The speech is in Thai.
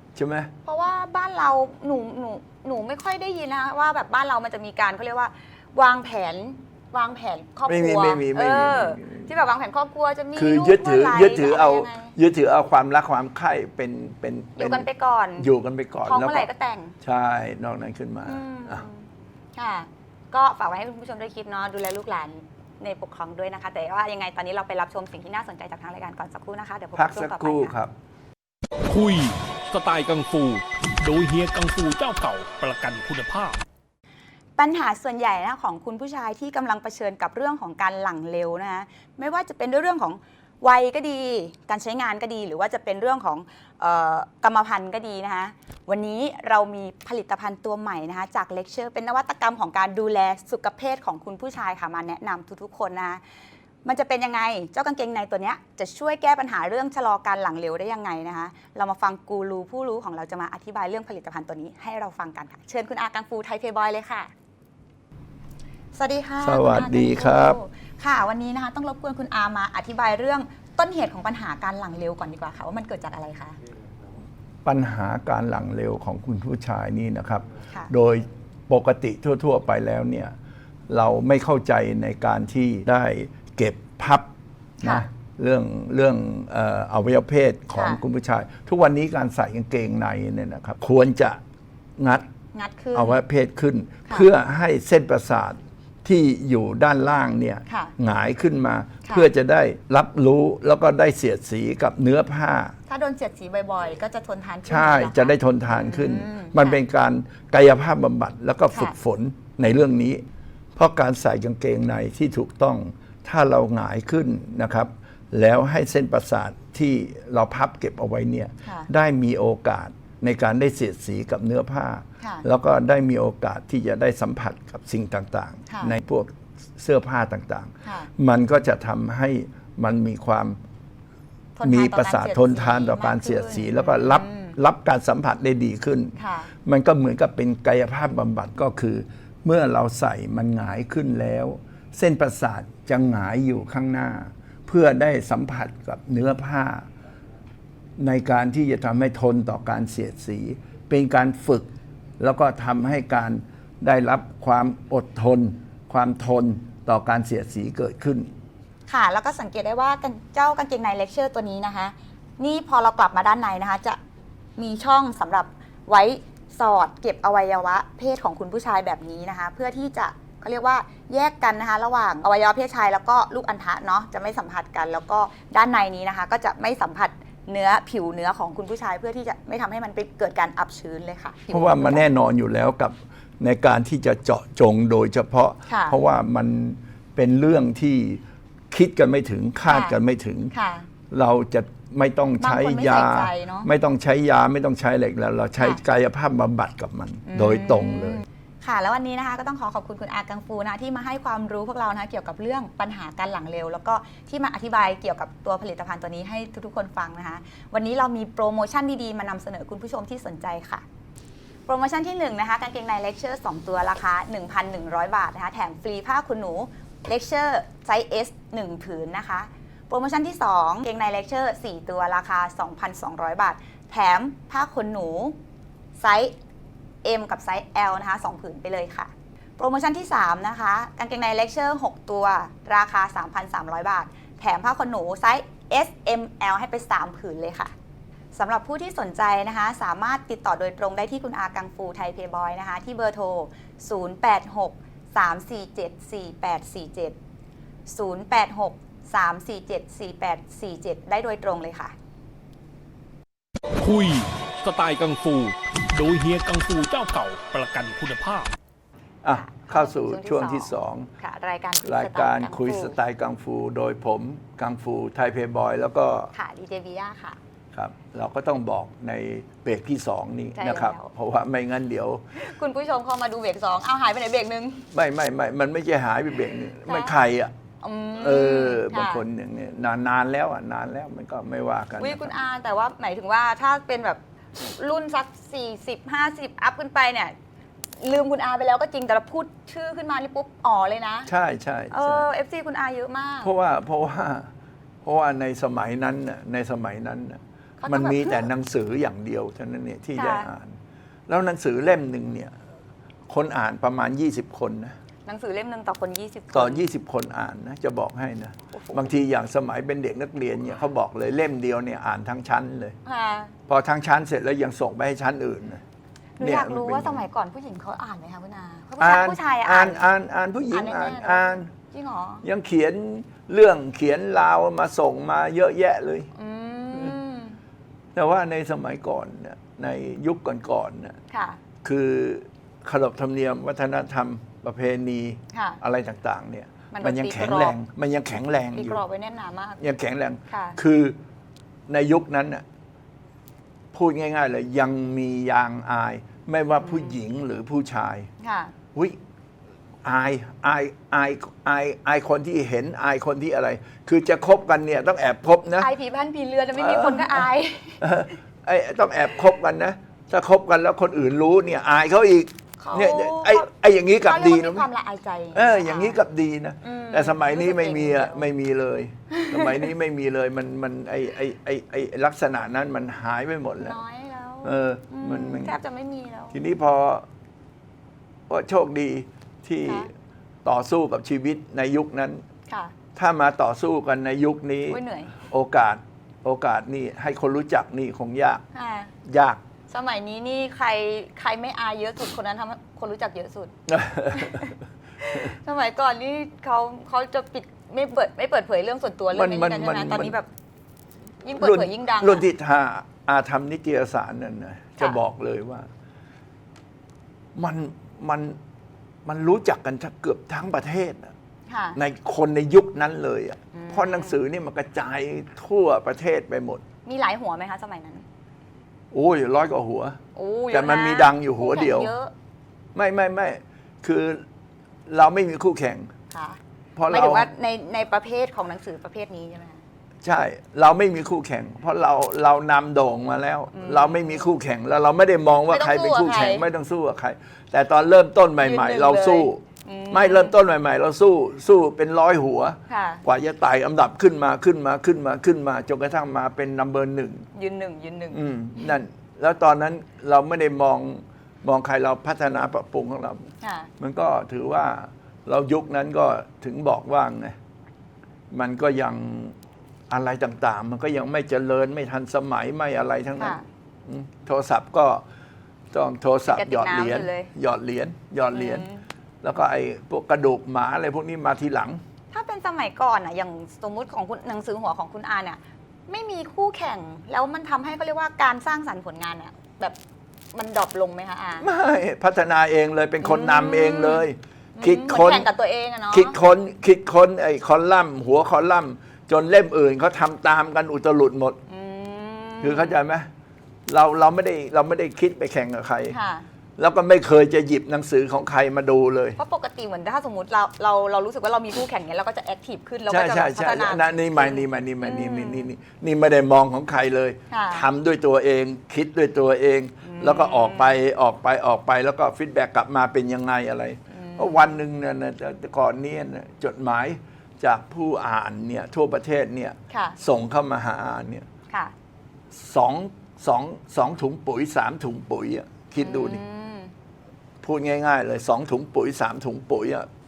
ใช่ไหม เพราะว่าบ้านเราหนูหนูหนูไม่ค่อยได้ยินนะว่าแบบบ้านเรามันจะมีการเขาเรียกว่า วางแผนวางแผนครอบครัวไม่มีไม่มีไม่มีเออไม่มีที่แบบวางแผนครอบครัวจะมีคือลูกยึดถือมื่ไหร่ยึดถือเอาจะะไรยังไงยึดถือเอาความรักความใคร่เป็นเป็นอเป็ยู่กันไปก่อนอยู่กันไปก่อนท้องแล้วเมื่อไหร่ก็แต่ง ใช่นอกนั้นขึ้นมาอืมอะ ค่ะ ก็ฝากไว้ให้คุณผู้ชมได้คิดเนาะดูแลลูกหลานในปกครองด้วยนะคะ แต่ว่ายังไงตอนนี้เราไปรับชมสิ่งที่น่าสนใจจากทางรายการก่อนสักครู่นะคะเดี๋ยวพบพักช่วสังกต่อคไปรู่ค่ะครับ คุย สไตล์กังฟู โดยเฮียกังฟูเจ้าเก่าประกันคุณภาพ ปัญหาส่วนใหญ่นะของคุณผู้ชายที่กำลังเผชิญกับเรื่องของการหลั่งเร็วนะคะไม่ว่าจะเป็นด้วยเรื่องของ วัยก็ดี การใช้งานก็ดี หรือว่าจะเป็นเรื่องของเออกรรมพันธุ์ก็ดีนะคะ วันนี้เรามีผลิตภัณฑ์ตัวใหม่นะคะ จากเลคเชอร์ เป็นนวัตกรรมของการดูแลสุขภาพของคุณผู้ชายค่ะมาแนะนำทุกๆ คนนะคะมันจะเป็นยังไง เจ้ากางเกงในตัวเนี้ยจะช่วยแก้ปัญหาเรื่องชะลอการหลั่งเร็วได้ยังไงนะคะ เรามาฟังกูรูผู้รู้ของเราจะมาอธิบายเรื่องผลิตภัณฑ์ตัวนี้ให้เราฟังกันค่ะ เชิญคุณอากังฟูไทยเพย์บอยเลยค่ะ สวัสดีค่ะ สวัสดีณอากังฟูครับ ค่ะ วันนี้นะคะต้องรบกวนคุณอามาอธิบายเรื่องต้นเหตุของปัญหาการหลั่งเร็วก่อนดีกว่าค่ะ ว่ามันเกิดจากอะไรคะ ปัญหาการหลังเร็วของคุณผู้ชายนี่นะครับ ค่ะ โดยปกติทั่ว ๆ ไปแล้วเนี่ยเราไม่เข้าใจในการที่ได้เก็บพับค่ะนะเรื่องเรื่องเอ่ออวัยวะเพศของค่ะ คุณผู้ชาย ทุกวันนี้การใส่กางเกงในเนี่ยนะครับ ควรจะงัด งัดขึ้นอวัยวะเพศขึ้นค่ะเพื่อให้เส้นประสาท ที่อยู่ด้านล่างเนี่ยค่ะหงายขึ้นมาค่ะเพื่อจะได้รับรู้แล้วก็ได้เสียดสีกับเนื้อผ้า ถ้าโดนเสียดสีบ่อยๆ ก็จะทนทานขึ้นใช่เหรอค จะได้ทนทานขึ้น อืมมันค่ะเป็นการกายภาพบำบัดแล้วก็ค่ะฝึกฝนในเรื่องนี้ เพราะการใส่กางเกงในที่ถูกต้อง ถ้าเราหงายขึ้นนะครับ แล้วให้เส้นประสาทที่เราพับเก็บเอาไว้เนี่ย ค่ะได้มีโอกาส ในการได้เสียดสีกับเนื้อผ้า ค่ะแล้วก็ได้มีโอกาสที่จะได้สัมผัสกับสิ่งต่างค่ะ ๆ ในพวกเสื้อผ้าต่างค่ะๆ มันก็จะทำให้มันมีความทนทานมีต่อประสาทกเสียดทนทานต่อการมเสียดสีขึ้นแล้วก็รับอืมรับการสัมผัสได้ดีขึ้น ค่ะ มันก็เหมือนกับเป็นกายภาพบำบัดก็คือ เมื่อเราใส่มันหงายขึ้นแล้ว เส้นประสาทจะหงายอยู่ข้างหน้า เพื่อได้สัมผัสกับเนื้อผ้า ในการที่จะทำให้ทนต่อการเสียดสี เป็นการฝึก แล้วก็ทำให้การได้รับความอดทน ความทนต่อการเสียดสีเกิดขึ้น ค่ะ แล้วก็สังเกตได้ว่าเจ้ากางเกงในเลคเชอร์ตัวนี้นะคะ นี่พอเรากลับมาด้านในนะคะ จะมีช่องสำหรับไว้สอดเก็บอวัยวะเพศของคุณผู้ชายแบบนี้นะคะ เพื่อที่จะเขาเรียกว่าแยกกันนะคะ ระหว่างอวัยวะเพศชาย แล้วก็ลูกอัณฑะเนาะจะไม่สัมผัสกัน แล้วก็ด้านในนี้นะคะ ก็จะไม่สัมผัส เนื้อผิวเนื้อของคุณผู้ชายเพื่อที่จะไม่ทำให้มันไปเกิดการอับชื้นเลยค่ะ เพราะว่ามันแน่นอนอยู่แล้วกับในการที่จะเจาะจงโดยเฉพาะ ค่ะเพราะว่ามันเป็นเรื่องที่คิดกันไม่ถึงคาดกันไม่ถึง ค่ะ เราจะไม่ต้องใช้บางคนไม่ยา ใส่ใจเนอะไม่ต้องใช้ยาไม่ต้องใช้เหล็กแล้ว เราใช้ค่ะ กายภาพบำบัดกับมัน โดยตรงเลย ค่ะ แล้ววันนี้นะคะก็ต้องขอขอบคุณคุณอากังฟูนะที่มาให้ความรู้พวกเรานะเกี่ยวกับเรื่องปัญหาการหลังเร็ว แล้วก็ที่มาอธิบายเกี่ยวกับตัวผลิตภัณฑ์ตัวนี้ให้ทุกๆคนฟังนะคะ วันนี้เรามีโปรโมชั่นดีๆ มานำเสนอคุณผู้ชมที่สนใจค่ะโปรโมชั่นที่ 1 นะคะกางเกงในเลคเชอร์2ตัวราคา 1,100 บาทนะคะแถมฟรีผ้าขนหนู Lecture ไซส์ S 1 ผืนนะคะ โปรโมชั่นที่ 2 เกงใน Lecture 4ตัวราคา 2,200 บาท แถมผ้าขนหนูไซส์ M กับไซส์ L นะคะ2ผืนไปเลยค่ะ โปรโมชั่นที่ 3 นะคะกางเกงใน Lecture 6ตัว ราคา 3,300 บาท แถมผ้าขนหนูไซส์ S M L ให้ไป 3 ผืนเลยค่ะสำหรับผู้ที่สนใจนะคะ สามารถติดต่อโดยตรงได้ที่คุณอากังฟูไทยเพย์บอยนะคะ ที่เบอร์โทร 086 347 4847 086 347 4847 ได้โดยตรงเลยค่ะ คุย สไตล์กังฟู โดยเฮียกังฟูเจ้าเก่าประกันคุณภาพ อะเข้าสู่ช่ช่ววงงที่ที่สสอองงค่ะรายการรายการคุยสไตล์ไตล์กังฟู โดยผมกังฟูไทยเพย์บอยแล้วก็ค่ะดีเจวิยาค่ะครับเราก็ต้องบอกในเบรกที่สองนี้ใช่นะครับแล้วเพราะว่าไม่งั้นเดี๋ยว คุณผู้ชมเข้ามาดูเบรกสองเอาหายไปไหนเบรกหนึ่งไม่ไม่ไม่มันไม่ใช่หายไปเบรกหนึงค่ะไม่ใครอะอืมเออบางะคนอย่างเนี้ยนานนานแล้วอะนานแล้วมันก็ไม่ว่ากันวินะคุณรับอาแต่ว่าหมายถึงว่าถ้าเป็นแบบ รุ่นสัก 40 50 อัพขึ้นไปเนี่ย ลืมคุณอาไปแล้วก็จริงแต่เราพูดชื่อขึ้นมานี่ปุ๊บอ๋อเลยนะ ใช่ใช่เอใช่อ FC คุณอาเยอะมาก เพราะว่าเพราะว่าเพราะว่าในสมัยนั้นน่ะในสมัยนั้นน่ะเขาจะมันมีแบบแต่หนังสืออย่างเดียวเท่านั้นเนี่ยที่ค่ะ ได้อ่าน แล้วหนังสือเล่มหนึ่งเนี่ย คนอ่านประมาณ 20 คนนะ หนังสือเล่มหนึ่งต่อคน 20ต่อคน20 คนอ่านนะจะบอกให้นะโอ้โหบางทีอย่างสมัยเป็นเด็กนักเรียนเนี่ยเขาบอกเลยเล่มเดียวเนี่ยอ่านทั้งชั้นเลย ค่ะพอทั้งชั้นเสร็จแล้วยังส่งไปให้ชั้นอื่นนะ หนูเนี่อยากรู้นเป็นว่าสมัยก่อนผู้หญิงเขาอ่านไหมคะคุณอาเพราะอ่านผู้ชายอ่าอ่านน อ่านอ่านผู้หญิงอ่าอ่านนแน่ๆ อ่าน จริงเหรอยังเขียนเรื่องเขียนราวมาส่งมาเยอะแยะเลย อืมแต่ว่าในสมัยก่อนเนี่ยในยุคก่อนๆเนี่ยค่ะ คือขนบธรรมเนียมวัฒนธรรม ประเพณีค่ะอะไรต่างๆเนี่ยมันโดนมันยังตีแข็งกรอบแรงมันยังแข็งแรงตีอกยู่ รอบไว้แน่นหนามาก ยังแข็งแรง ค่ะ คือในยุคนั้นน่ะพูดง่าย ๆ เลย ยังมียางอาย ไม่ว่าผู้หญิงหรือผู้ชาย ค่ะอุ้ยอายอายอายอายอายคนที่เห็นอายคนที่อะไร คือจะคบกันเนี่ยต้องแอบคบนะอายผีบ้านผีเรือนแต่ไม่มีคนก็อาย เออไอ้ต้องแอบคบกันนะ ถ้าคบกันแล้วคนอื่นรู้เนี่ย อายเขาอีกเขาเนี่ยไอ้ไอ้อย่างนี้กับเขาเรีดียกว่านะมีความละอายใจเอออย่างนี้กับดีนะอืมแต่สมัยนี้ไม่มีอะรู้สึกเองไม่มีเลย สมัยนี้ไม่มีเลยมันมันไอ้ไอ้ไอ้ไอ้ลักษณะนั้นมันหายไปหมดแล้ว น้อยแล้วเออมันมัน แทบจะไม่มีแล้ว ทีนี้พอก็โชคดีที่ค่ะ ต่อสู้กับชีวิตในยุคนั้น ค่ะถ้ามาต่อสู้กันในยุคนี้ โอ้ยเหนื่อยโอกาสโอกาสนี่ให้คนรู้จักนี่คงยากค่ะยาก สมัยนี้นี่ใครใครไม่อายเยอะสุดคนนั้นทำให้คนรู้จักเยอะสุด สมัยก่อนนี่เขาเขาจะปิดไม่เปิดไม่เปิดเผยเรื่องส่วนตัวเรื่องนี้มันกันมันใช่ไหมมัน ตอนนี้แบบ ยิ่งเปิดรุ่นเผยยิ่งดังรุ่นอะที่ทาอาทำนิตยสารนั่นนะจะค่ะ บอกเลยว่า มันมันมันรู้จักกันเกือบทั้งประเทศอะ ค่ะ ในคนในยุคนั้นเลยอะอืมเพราะหนังสือนี่มันกระจายทั่วประเทศไปหมด มีหลายหัวไหมคะ สมัยนั้น โอ้ยร้อยกว่าหัว โอ้เยอะแต่มันะมีดังอยู่หัวเดียว คู่แข่งเยอะไม่ไม่ไม่คือเราไม่มีคู่แข่ง ค่ะเพราะหมายเราถึงว่าในในประเภทของหนังสือประเภทนี้ใช่ไหมคะ ใช่ เราไม่มีคู่แข่ง เพราะเราเรานำโด่งมาแล้วอืมเราไม่มีคู่แข่งแล้วเราไม่ได้มองว่าไม่ต้องใครเป็นคู่แข่งสู้กับใคร ไม่ต้องสู้กับใคร แต่ตอนเริ่มต้นใหม่ ยืนหนึ่งๆ เราสู้เลยอืม ไม่เริ่มต้นใหม่ ๆ เราสู้สู้เป็นร้อยหัว ค่ะ กว่าจะไต่อันดับขึ้นมาขึ้นมาขึ้นมาขึ้นมาจนกระทั่งมาเป็นนัมเบอร์หนึ่งยืนหนึ่งยืนหนึ่งอืมนั่น แล้วตอนนั้นเราไม่ได้มองมองใครเราพัฒนาปรับปรุงของเรา ค่ะ มันก็ถือว่าเรายุคนั้นก็ถึงบอกว่าไงมันก็ยังอะไรต่างๆ มันก็ยังไม่เจริญไม่ทันสมัยไม่อะไรทั้งนั้นค่ะอืมโทรศัพท์ก็ต้องโทรศัพท์กระติกหยอดเหรียญน้ำอยู่เลย หยอดเหรียญหยอดเหรียญอืม แล้วก็ไอ้พวกกระดูกหมาอะไรพวกนี้มาทีหลัง ถ้าเป็นสมัยก่อนอะอย่างสมมุติของคุณหนังสือหัวของคุณอาเนี่ยไม่มีคู่แข่งแล้วมันทำให้เขาเรียกว่าการสร้างสรรค์ผลงานเนี่ยแบบมันดรอปลงไหมคะอาไม่พัฒนาเองเลยเป็นคนอืมนำเองเลยอืมคิดเหมือค้นแข่งกับตัวเองอะเนาะคิดค้นคิดค้นไอ้คอลัมน์หัวคอลัมน์จนเล่มอื่นเขาทำตามกันอุตลุดหมด อืมคือเข้าใจไหมเราเราไม่ได้เราไม่ได้คิดไปแข่งกับใคร ค่ะ แล้วก็ไม่เคยจะหยิบหนังสือของใครมาดูเลย เพราะปกติเหมือนถ้าสมมติเราเราเรารู้สึกว่าเรามีคู่แข่งเนี่ยเราก็จะแอคทีฟขึ้นเราก็ใช่จะใช่แบบพัใช่ฒนานะนี่มานี่มานี่มานี่นี่นี่นี่นี่ไม่ได้มองของใครเลย ค่ะทำด้วยตัวเอง คิดด้วยตัวเอง แล้วก็ออกไปออกไปออกไปแล้วก็ฟีดแบ็กกลับมาเป็นยังไงอะไรอืมเพราะวันหนึ่งเนี่ยนะแต่ก่อนเนี้นะจดหมายจากผู้อ่านเนี่ยทั่วประเทศเนี่ยค่ะ ส่งเข้ามาหาอ่านเนี่ยค่ะ สองสองสองถุงปุ๋ยสามถุงปุ๋ยอะคิดดูดิอืม พูดง่าย ๆ เลยสองถุงปุ๋ยสามถุงปุ๋ยอะ